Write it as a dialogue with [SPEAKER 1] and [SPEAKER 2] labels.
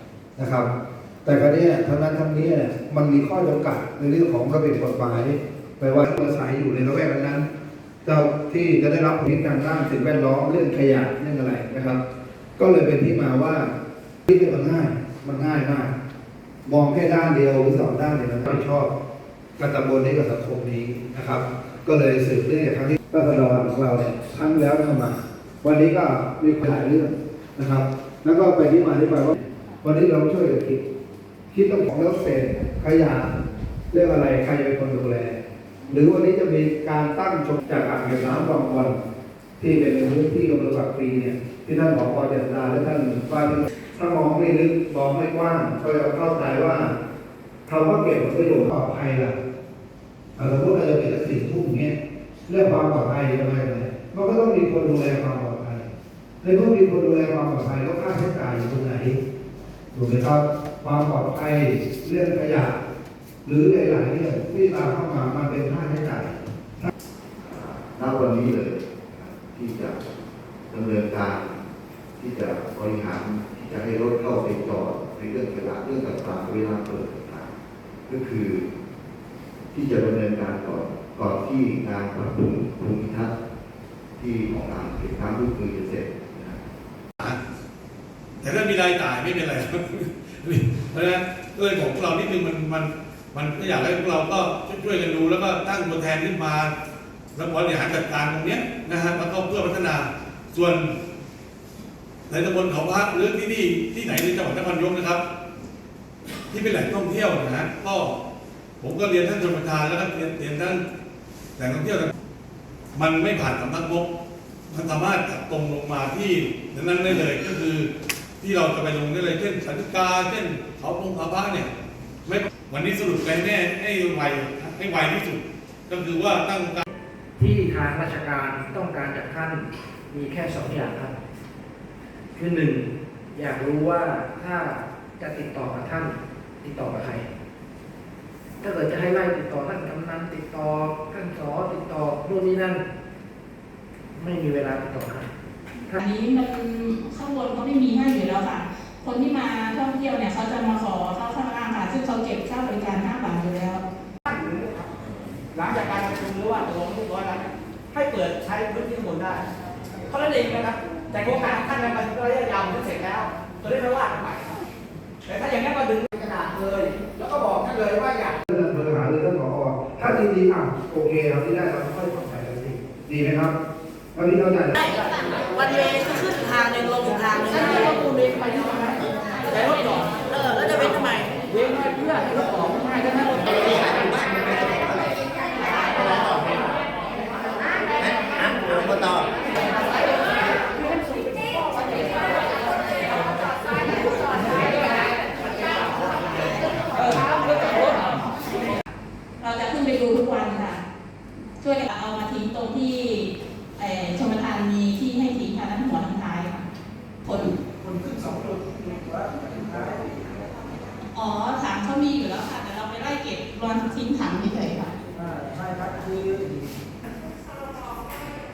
[SPEAKER 1] นะครับ แต่ครั้นี้ทั้งนั้นทั้งนี้เนี่ยมันมีข้อจำกัดในเรื่องของระเบียบกฎหมายไปว่าอาศัยอยู่ในละแวกนั้นเจ้าที่จะได้รับผลทางด้านสิ่งแวดล้อมเรื่องขยะเรื่องอะไรนะครับ ก็เลยเป็นที่มาว่าที่มันง่ายมันง่ายมาก มองแค่ด้านเดียวหรือสองด้านเนี่ยมันไม่ชอบกับตำบลนี้กับสังคมนี้นะครับ ก็เลยสืบเรื่องจากครั้งที่รัฐดรของเราเนี่ยครั้งแล้วเข้ามาวันนี้ก็มีหลายเรื่อง นะครับ แล้วก็ไปที่มาที่ไปว่า วันนี้เราช่วยกันคิด คิดต้องของแล้วเศษขยะเรื่องอะไรใครจะเป็นคนดูแล หรือวันนี้จะมีการตั้งชมจากอ่างเก็บน้ำบางวันที่เป็นพื้นที่อำเภอปากพลีเนี่ยที่ท่านหมอปอเจษฎาและท่านว่าถ้ามองไม่ลึกมองไม่กว้างก็จะเข้าใจว่าคำว่าเก็บผลประโยชน์ปลอดภัยล่ะอ่าสมมติเราจะเป็นสี่ทุ่มเนี้ยเรื่องความปลอดภัยจะมาจากไหนมันก็ต้องมีคนดูแลความ ในเมื่อมีคนดูแลความปลอดภัยแล้วค่าใช้จ่ายอยู่ตรงไหนถูกไหมครับความปลอดภัยเรื่องขยะหรือหลายๆเรื่องที่ตามเข้ามามันเป็นค่าใช้จ่าย
[SPEAKER 2] ณวันนี้เลยที่จะดำเนินการ ที่จะบริหารที่จะให้รถเข้าไปจอดในเรื่องขยะเรื่องต่างๆเวลาเปิดต่างๆก็คือ ที่จะดำเนินการก่อนก่อนที่งานปรับปรุงภูมิทัศน์ที่ของอ่างเก็บน้ำลูกมือจะเสร็จ
[SPEAKER 3] แต่ถ้ามีรายจ่ายไม่เป็นไรเพราะฉะนั้นก็เลยของพวกเรานิดนึงมันมันมันก็อยากให้พวกเราก็ช่วยกันดูแล้วก็ตั้งตัวแทนขึ้นมา แล้วบริหารจัดการตรงนี้นะฮะแล้วก็เพื่อพัฒนาส่วนในตำบลเขาพระหรือที่นี่ที่ไหนในจังหวัดนครยกนะครับ ที่เป็นแหล่งท่องเที่ยวนะฮะก็ผมก็เรียนท่านชมประธานแล้วก็เรียนเรียนท่านแหล่งท่องเที่ยวมันไม่ผ่านสำนักงบมันสามารถตัดตรงลงมาที่นั้นได้เลยก็คือ ที่เราจะไปลงได้เลยเช่นสันติกาเช่นเขาพงเขาพระเนี่ยไม่วันนี้สรุปกันแน่ให้ไวให้ไวที่สุด ก็คือว่าตั้งการ
[SPEAKER 4] ที่ทางราชการต้องการจากท่านมีแค่สองอย่างครับ คือหนึ่งอยากรู้ว่าถ้าจะติดต่อกับท่านติดต่อกับใคร ถ้าเกิดจะให้ไล่ติดต่อท่านกำนันติดต่อท่านสอติดต่อนู่นนี่นั่น ไม่มีเวลาติดต่อครับ
[SPEAKER 5] อันนี้มันข้างบนเขาไม่มีให้อยู่แล้วค่ะ คนที่มาท่องเที่ยวเนี่ยเขาจะมาขอเข้าข้างล่างค่ะ ซึ่งเขาเก็บค่าบริการ5บาทอยู่แล้ว
[SPEAKER 6] หลังจากการประชุมหรือว่าตกลงเรียบร้อยแล้วเนี่ยให้เปิดใช้พื้นที่ข้างบนได้เขาเล่นเองนะครับแต่โครงการท่านนั้นมันระยะยาวมันเสร็จแล้วตัวนี้ไม่ว่ากันใหม่แต่ถ้าอย่างนี้นก็ดึงกระดาษเลย แล้วก็บอกท่านเลยว่าอยาก
[SPEAKER 1] ท่านบริหารหรือท่านผอถ้าดีดีๆอะโอเคเราที่ได้เราค่อยๆไปกันดีดีไหมครับวันนี้เราจ่าย
[SPEAKER 7] วั วันเวย์คือขึ้นทางหนึ่งลงทางหนึ่
[SPEAKER 6] งไปที่ไหนแต่รถจอด
[SPEAKER 7] เออแล้วจะเป็นทำไม
[SPEAKER 6] เว้นไว้เพื่อให้รถออกง่ายได้ไหม
[SPEAKER 5] เราจะขึ้นไปดูทุกวันค่ะ ช่วยกันเอามาทิ้งตรงที่เอ่อชมประทานมีที่ให้ทิ้งค่ะทั้งหัวทั้งท้ายค่ะผล
[SPEAKER 6] คนขึ้นสองรถ
[SPEAKER 5] อ๋อถังเขามีอยู่แล้วค่ะ แต่เรา ไปไล่เก็บรอนทิ้งถังเฉยๆค่ะ
[SPEAKER 6] ใช่ครับคือ